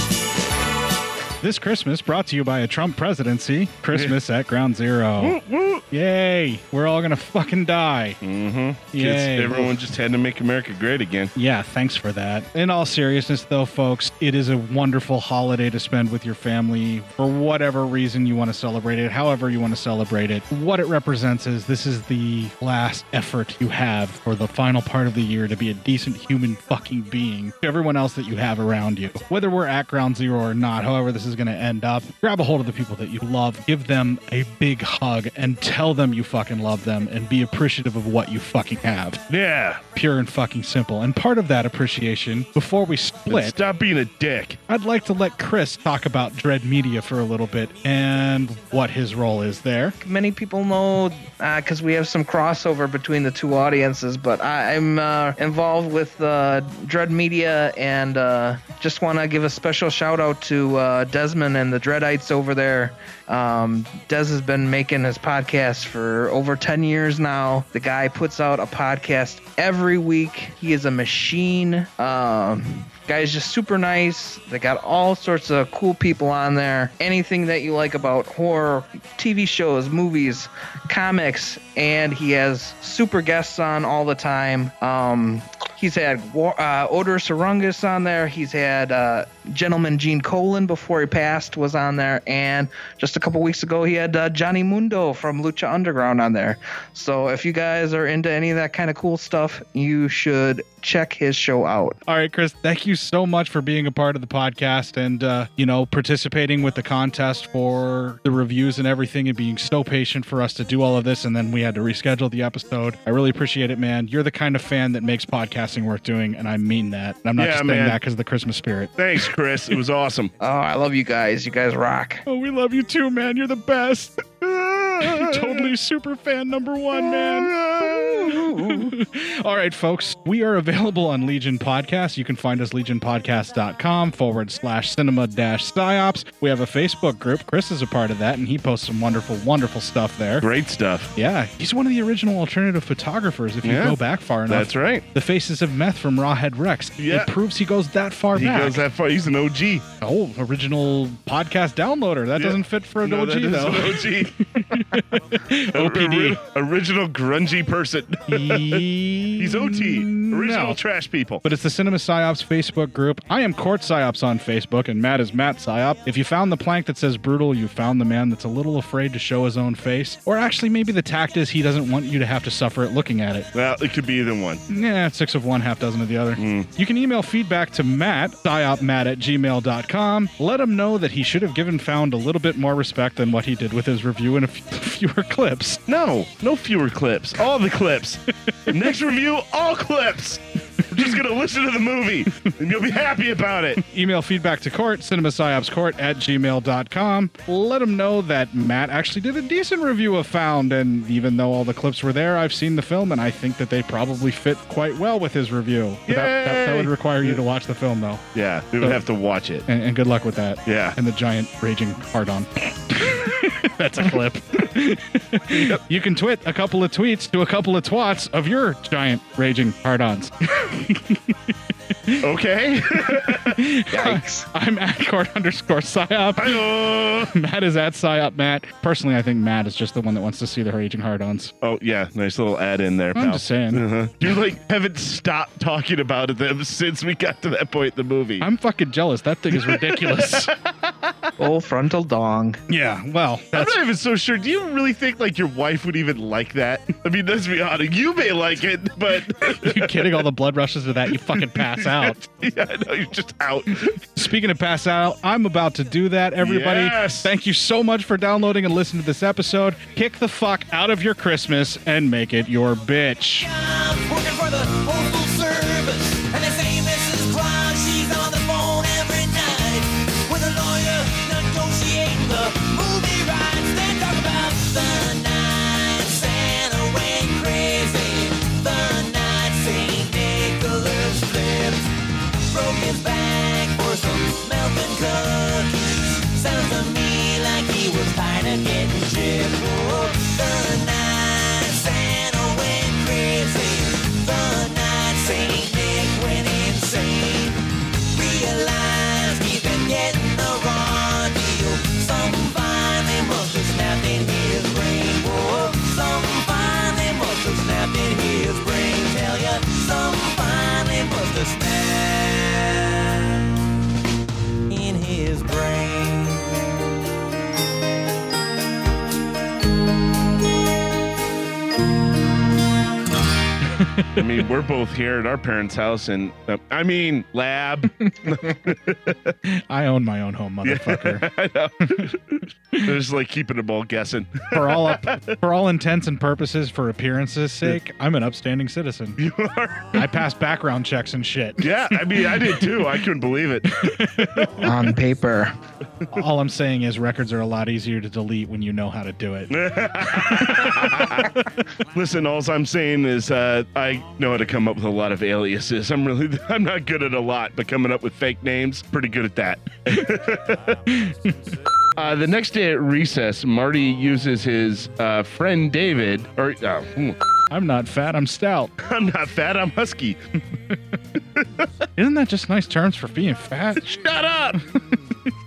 This Christmas brought to you by a Trump presidency. Christmas at Ground Zero. Yay! We're all gonna fucking die. Mm-hmm. Yay. everyone just had to make America great again. Yeah, thanks for that. In all seriousness, though, folks, it is a wonderful holiday to spend with your family for whatever reason you want to celebrate it, however you want to celebrate it. What it represents is this is the last effort you have for the final part of the year to be a decent human fucking being to everyone else that you have around you. Whether we're at ground zero or not, however, this is going to end up, grab a hold of the people that you love, give them a big hug, and tell them you fucking love them and be appreciative of what you fucking have. Yeah. Pure and fucking simple. And part of that appreciation, before we split. Stop being a dick. I'd like to let Chris talk about Dread Media for a little bit and what his role is there. Many people know because we have some crossover between the two audiences, but I, I'm uh, involved with uh, Dread Media and uh, just want to give a special shout out to uh, Desmond and the Dreadites over there. Um, Des has been making his podcast for over 10 years now. The guy puts out a podcast every week, he is a machine. Um, Guy's just super nice. They got all sorts of cool people on there. Anything that you like about horror, TV shows, movies, comics, and he has super guests on all the time. Um, he's had Wa- uh, Odor Sarungus on there. He's had uh, Gentleman Gene Colan before he passed was on there, and just a couple weeks ago he had uh, Johnny Mundo from Lucha Underground on there. So if you guys are into any of that kind of cool stuff, you should check his show out. All right, Chris, thank you so much for being a part of the podcast and, uh, you know, participating with the contest for the reviews and everything and being so patient for us to do all of this. And then we had to reschedule the episode. I really appreciate it, man. You're the kind of fan that makes podcasting worth doing. And I mean that. And I'm not Yeah, just saying man. that because of the Christmas spirit. Thanks, Chris. It was awesome. Oh, I love you guys. You guys rock. Oh, we love you too, man. You're the best. totally super fan number one, man. All right, folks. We are available on Legion Podcast. You can find us legionpodcast.com forward slash cinema dash psyops. We have a Facebook group. Chris is a part of that, and he posts some wonderful, wonderful stuff there. Great stuff. Yeah, he's one of the original alternative photographers. If you Yeah. go back far enough, That's right. The faces of meth from Rawhead Rex. Yeah. It proves he goes that far He back. goes that far. He's an OG. Oh, original podcast downloader. That doesn't fit for an No, OG that is an though. OG. OPD. original grungy person. He's OT. Original no. trash people. But it's the Cinema Psyops Facebook group. I am Court Psyops on Facebook, and Matt is Matt Psyop. If you found the plank that says brutal, you found the man that's a little afraid to show his own face. Or actually, maybe the tact is he doesn't want you to have to suffer it looking at it. Well, it could be either one. Yeah, six of one, half dozen of the other. Hmm. You can email feedback to Matt, psyopmatt at gmail.com. Let him know that he should have given Found a little bit more respect than what he did with his review in a few, fewer clips. No, no fewer clips. All the clips. Next review, all clips. We're just going to listen to the movie, and you'll be happy about it. Email feedback to court, cinemasciopscourt at gmail.com. Let him know that Matt actually did a decent review of Found, and even though all the clips were there, I've seen the film, and I think that they probably fit quite well with his review. But That, that, that Yay! would require you to watch the film, though. Yeah, we would So- have to watch it. Uh, And, and good luck with that. Yeah. And the giant raging hard on. That's a clip. You can twit a couple of tweets to a couple of twats of your giant raging hard ons. okay. I'm at court underscore psyop. Matt is at psyop Matt. Personally, I think Matt is just the one that wants to see the raging hard ons. Oh yeah, nice little ad in there. I'm Pal. just saying. Uh-huh. You like haven't stopped talking about it them since we got to that point in the movie. I'm fucking jealous. That thing is ridiculous. Full frontal dong. Yeah, well, I'm not even so sure. Do you really think like your wife would even like that? I mean, let's be honest. You may like it, but you kidding? All the blood rushes to that, you fucking pass out. yeah, I know you're just out. Speaking of pass out, I'm about to do that, everybody. Yes. Thank you so much for downloading and listening to this episode. Kick the fuck out of your Christmas and make it your bitch. working for the postal service. And they say Mrs. Claus, she's on the phone every night with a lawyer negotiating the movie rights. They talk about the night Santa went crazy, the night Saint Nicholas flipped, broke his back for some melting cookies. Sounds to me like he was tired of getting chipped. Oh, the night Santa went crazy. The night Saint Nick went insane. Realized he's been getting the raw deal. Some finally must have snapped in his brain. Whoa, some finally must have snapped in his brain. Tell ya, some finally must have snapped in his brain. I mean, we're both here at our parents' house, and uh, I mean, lab. I own my own home, motherfucker. I know. They're just like keeping them all guessing. for all up, for all intents and purposes, for appearances' sake, I'm an upstanding citizen. You are. I pass background checks and shit. Yeah, I mean, I did too. I couldn't believe it. On paper. All I'm saying is records are a lot easier to delete when you know how to do it. Listen, all I'm saying is uh, I know how to come up with a lot of aliases. I'm really, I'm not good at a lot, but coming up with fake names, pretty good at that. Uh, the next day at recess, Marty uses his uh, friend David, or oh, hmm. I'm not fat, I'm stout. I'm not fat, I'm husky. Isn't that just nice terms for being fat? Shut up!